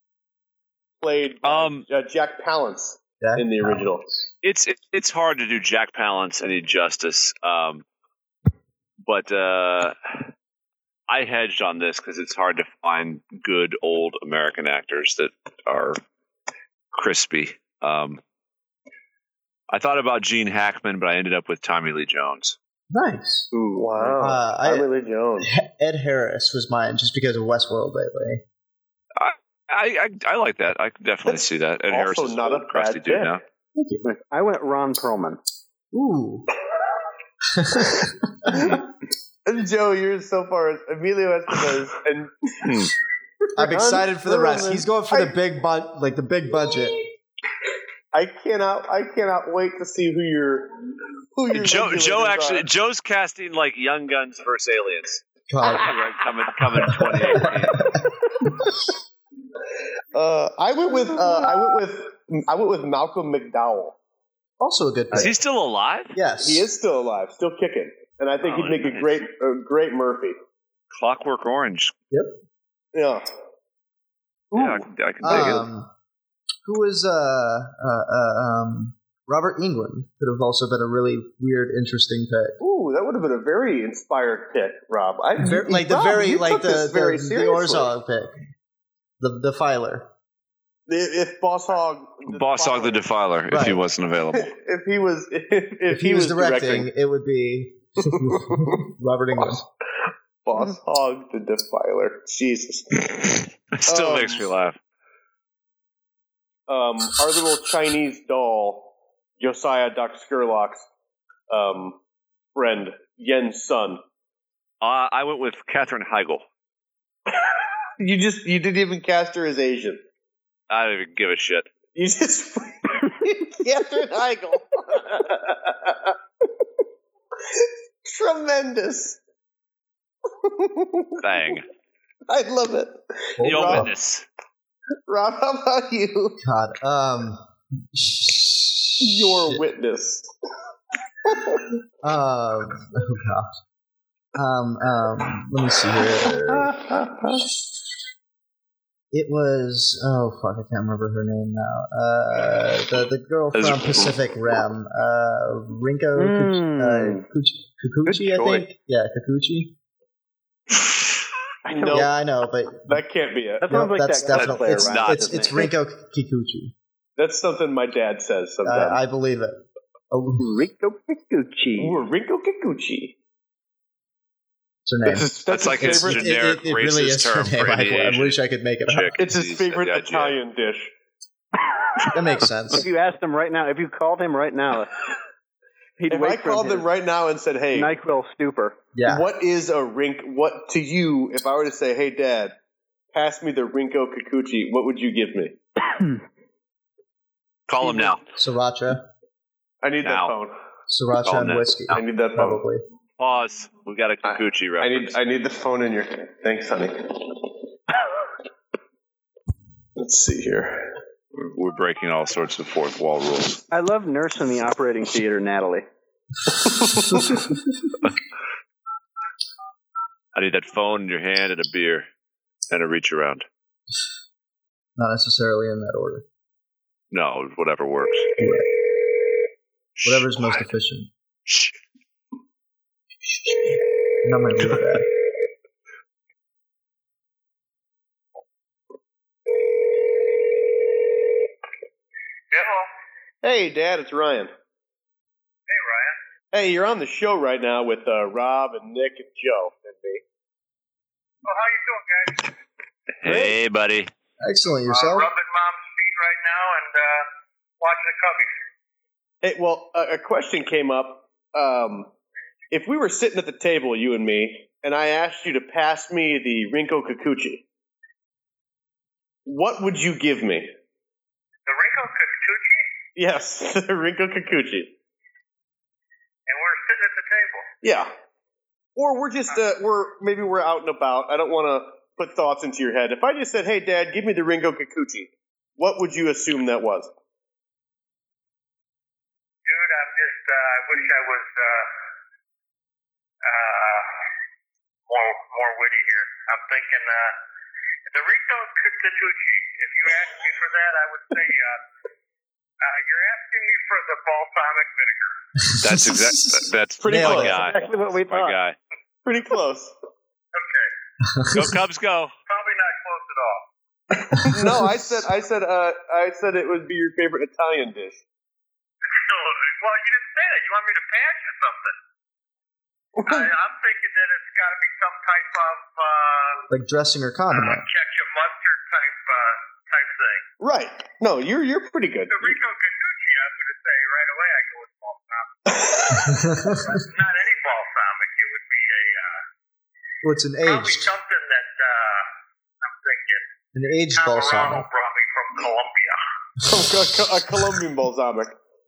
played by, Um, uh, Jack Palance Jack in the original. It's it, it's hard to do Jack Palance any justice. Um, but uh, I hedged on this because it's hard to find good old American actors that are crispy. Um, I thought about Gene Hackman, but I ended up with Tommy Lee Jones. nice. Wow, Uh, I- Tommy Lee Jones. Ed Harris was mine just because of Westworld lately. I I, I like that. I can definitely That's see that. And also Harris is not old, a crusty bad dude pick. now. Thank you. I went Ron Perlman. Ooh. And Joe, you're so far as Emilio Estevez, and Hmm. I'm excited for the rest. Perlman. He's going for the big bu- like the big budget. I cannot, I cannot wait to see who your who your Joe regulators Joe are. actually Joe's casting like Young Guns versus Aliens. God. Right, coming coming 2018. Uh, I went with uh, I went with I went with Malcolm McDowell. Also a good Is pick. he still alive? yes. He is still alive, still kicking, and I think Oh, he'd make a nice. great a great Murphy. Clockwork Orange. Yeah. Yeah, I can, I can dig it. Um, who was uh, uh, uh um Robert England could have also been a really weird, interesting pick. Ooh, that would have been a very inspired pick, Rob. I, Ver- like the Rob, very you like took the this very the, the seriously. Orzog pick, the the filer. If if Boss Hog, Boss Hog the Defiler, if he Right. wasn't available. if he was if, if, If, he, was, directing, directing it would be Robert England. Boss Mm-hmm. Hog the Defiler, Jesus. It still Um, makes me laugh. um, our little Chinese doll, Josiah Doc Skurlock's um, friend, Yen's son. Uh, I went with Katherine Heigl. You just you didn't even cast her as Asian. I don't even give a shit. You just Catherine Heigl. Tremendous. Bang. I love it. Your Rob. witness. Rob, how about you? God. Um. Your shit. witness. Um. Oh God. Um. Um. Let me see here. It was oh fuck, I can't remember her name now. Uh, the the girl Is- from Pacific Rim, uh, Rinko Hmm. mm. Kikuchi, Good I think. Yeah, Kikuchi. I No. know. Yeah, I know, but That can't be it. That sounds no, like that's that definitely player, it's, Rob. not, it's doesn't it's it? Rinko Kikuchi. That's something my dad says sometimes. Uh, I, I believe it. Oh, Rico Kikuchi. Uh, Ooh, Rinko Kikuchi. what's That's her name? his, That's that's like his his favorite. gen- generic racist term for I, any I Asian wish I could make it up. Chick it's his disease favorite at the IGA. Italian dish. That makes sense. If you asked him right now, if you called him right now, he'd If I wake called from his them right now and said, "Hey, Nyquil stupor. Yeah, What is a rink? What to you? If I were to say, "Hey, Dad, pass me the Rinko Kikuchi," what would you give me? Call him now. Sriracha. I need Now. that phone. Sriracha Call and that. whiskey. I need that phone. Probably. Pause. We got a Kikuchi I reference. need I need the phone in your thanks, honey. Let's see here. We're- We're breaking all sorts of fourth wall rules. I love Nurse in the Operating Theater, Natalie. I need that phone in your hand and a beer and a reach around. Not necessarily in that order. No, whatever works. Shh, Whatever's most quiet. efficient. Shh. Not my real guy. Hey, Dad, it's Ryan. Hey, Ryan. Hey, you're on the show right now with uh, Rob and Nick and Joe and me. Well, how you doing, guys? Hey, buddy. Excellent. Yourself? Uh, rubbing mom's feet right now Hey, and uh, watching the cubbies. well, a, a question came up. Um, if we were sitting at the table, you and me, and I asked you to pass me the Rinko Kikuchi, what would you give me? The Rinko Kikuchi, Yes, the Rinko Kikuchi. and we're sitting at the table. Yeah. Or we're just uh, we're maybe we're out and about. I don't want to put thoughts into your head. If I just said, "Hey, Dad, give me the Ringo Kikuchi," what would you assume that was? Dude, I'm just, uh, I wish I was uh, uh, more more witty here. I'm thinking uh, the Rinko Kikuchi, if you asked me for that, I would say uh, uh, you're asking me for the balsamic vinegar. That's exact. That's Pretty my close. guy. Exactly what we My thought. guy. Pretty close. Okay, Go Cubs, go. probably not close at all. no, I said I said uh, I said it would be your favorite Italian dish. Well, you didn't say that. You want me to pass you something? I, I'm thinking that it's got to be some type of uh, Like dressing or condiment. ketchup mustard type uh, type thing. Right? No, you're you're pretty good. The Rico Canucci, I'm going to say right away. I go with balsamic. Uh, Not any balsamic. It would be a uh, What's an probably aged? something that uh, I'm thinking. An aged Navarro balsamic. brought me from Colombia. a, a Colombian balsamic, Colombian balsamic.